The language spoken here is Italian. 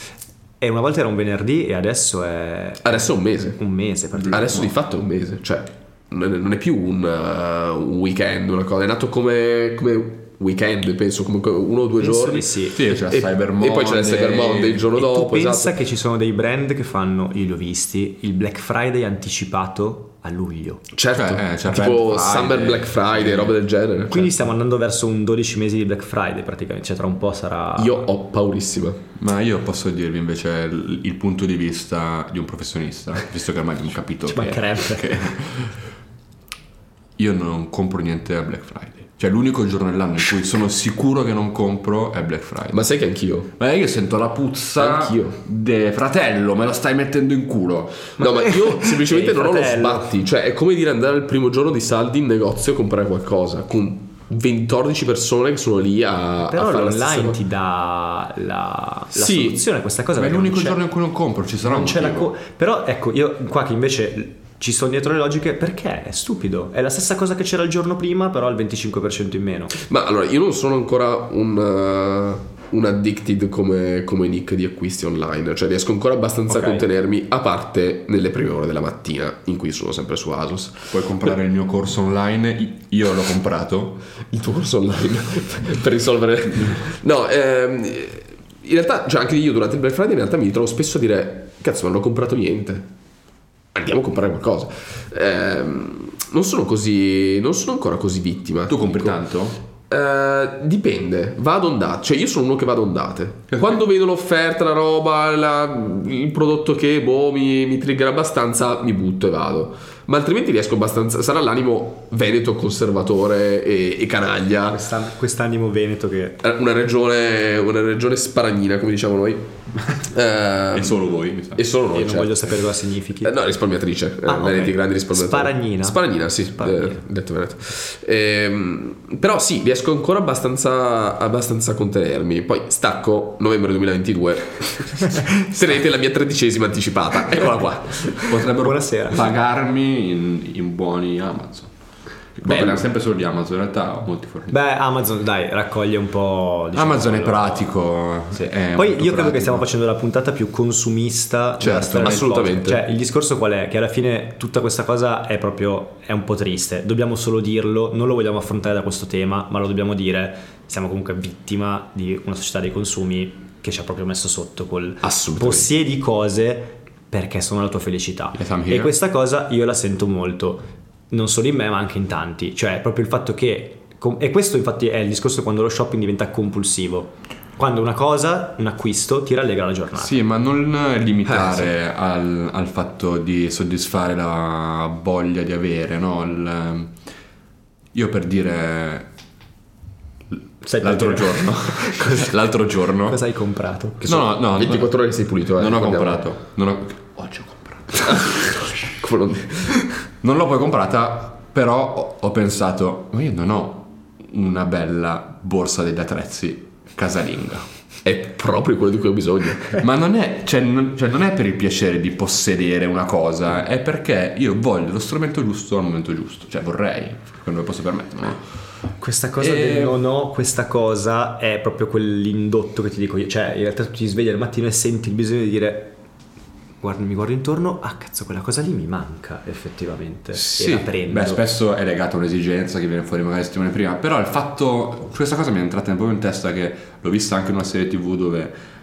E una volta era un venerdì e adesso è Adesso è un mese. un mese. praticamente. Adesso di fatto è un mese, cioè non è non è più un, uh, un weekend, una cosa, è nato come, come weekend, penso, comunque uno o due Penso giorni. di sì. Sì, c'è E, il Cyber e Monday. poi c'è il Cyber Monday il giorno E dopo. tu pensa esatto. che ci sono dei brand che fanno, io li ho visti, il Black Friday anticipato a luglio. Certo, Cioè, eh, c'è tipo Black Friday. Summer Black Friday, roba del genere. Cioè, Quindi stiamo andando verso un 12 mesi di Black Friday praticamente, cioè tra un po' sarà... Cioè, io ho paurissima. Ma io posso dirvi invece il, il punto di vista di un professionista, visto che ormai abbiamo capito Ci che mancherebbe. io non compro niente a Black Friday. Cioè l'unico giorno dell'anno in cui sono sicuro che non compro è Black Friday. Ma sai che anch'io. Ma io sento la puzza Anch'io. de fratello, me lo stai mettendo in culo. no, ma io semplicemente Ehi, non fratello. ho lo sbatti. Cioè, è come dire andare il primo giorno di saldi in negozio e comprare qualcosa con 14 persone che sono lì a, a Però fare la stessa l'online cosa. ti dà la, la Sì, soluzione a questa cosa. Ma è perché l'unico non c'è- giorno in cui non compro, ci sarà non un c'è la motivo. co- Però ecco, io qua che invece ci sono dietro le logiche, perché è stupido. È la stessa cosa che c'era il giorno prima, però al 25% in meno. Ma allora, io non sono ancora un, uh, un addicted come, come Nick di acquisti online, cioè riesco ancora abbastanza Ok. a contenermi, a parte nelle prime ore della mattina, in cui sono sempre su Asus. Puoi comprare il mio corso online, i- io l'ho comprato. Il tuo corso online per risolvere... No, ehm, in realtà, cioè anche io durante il Black Friday in realtà mi ritrovo spesso a dire, cazzo, ma non ho comprato niente. Andiamo a comprare qualcosa. Ehm, non sono così... non sono ancora così vittima. Tu compri dico. tanto? Eh, dipende, vado ondate, cioè io sono uno che vado ondate. Quando vedo l'offerta, la roba, la- il prodotto che boh, mi, mi trigger abbastanza, mi butto e vado. ma altrimenti riesco abbastanza. Sarà l'animo veneto conservatore e, e canaglia. Questa- quest'animo veneto che Eh, Una regione, una regione sparagnina, come diciamo noi. Eh, E solo voi, mi sa. e solo io noi. non certo. voglio sapere cosa significhi. Eh, no, risparmiatrice, eh, Ah, ok. Veneti grandi risparmiatori. Sparagnina. Sparagnina, sì, Sparagnina. eh, detto Veneto. Ehm, però sì, riesco ancora abbastanza, abbastanza a contenermi. Poi stacco novembre 2022. Tenete la mia tredicesima anticipata. Eccola qua. Potrebbero Buonasera. pagarmi in, in buoni Amazon. Bello. Beh, sempre solo di Amazon, in realtà ho molti fornitori. Beh, Amazon, dai, raccoglie un po'. diciamo, Amazon è quello- pratico. Sì. è eh. Poi io molto credo che pratico. stiamo facendo la puntata più consumista della Certo, storia del assolutamente. podcast. Cioè, il discorso qual è? Che alla fine tutta questa cosa è proprio è un po' triste. Dobbiamo solo dirlo, non lo vogliamo affrontare da questo tema, ma lo dobbiamo dire. Siamo comunque vittima di una società dei consumi che ci ha proprio messo sotto col Assolutamente. possiedi cose perché sono la tua felicità. Yes, I'm here. E questa cosa io la sento molto, non solo in me ma anche in tanti, cioè proprio il fatto che, com- e questo infatti è il discorso quando lo shopping diventa compulsivo, quando una cosa, un acquisto ti rallegra la giornata. Sì, ma non eh, limitare Eh, al, al fatto di soddisfare la voglia di avere, no? Il- ehm, io per dire Sai l'altro perché? giorno, l'altro giorno, Cosa hai comprato? Che No, sono no, no, 24 no. ore che sei pulito. eh, non ho ricordiamo. comprato, non ho- oggi ho comprato. Come non- Non l'ho poi comprata, però ho, ho pensato, ma io non ho una bella borsa degli attrezzi casalinga. È proprio quello di cui ho bisogno. Ma non è, cioè, non, cioè, non è per il piacere di possedere una cosa, è perché io voglio lo strumento giusto al momento giusto. Cioè, vorrei, quando lo posso permettere. no? Questa cosa Eh, del non ho, questa cosa è proprio quell'indotto che ti dico io, cioè in realtà tu ti svegli al mattino e senti il bisogno di dire guarda, mi guardo intorno, ah cazzo quella cosa lì mi manca effettivamente e la prendo. beh, spesso è legato a un'esigenza che viene fuori magari settimane prima, però il fatto, questa cosa mi è entrata proprio in testa che l'ho vista anche in una serie tv dove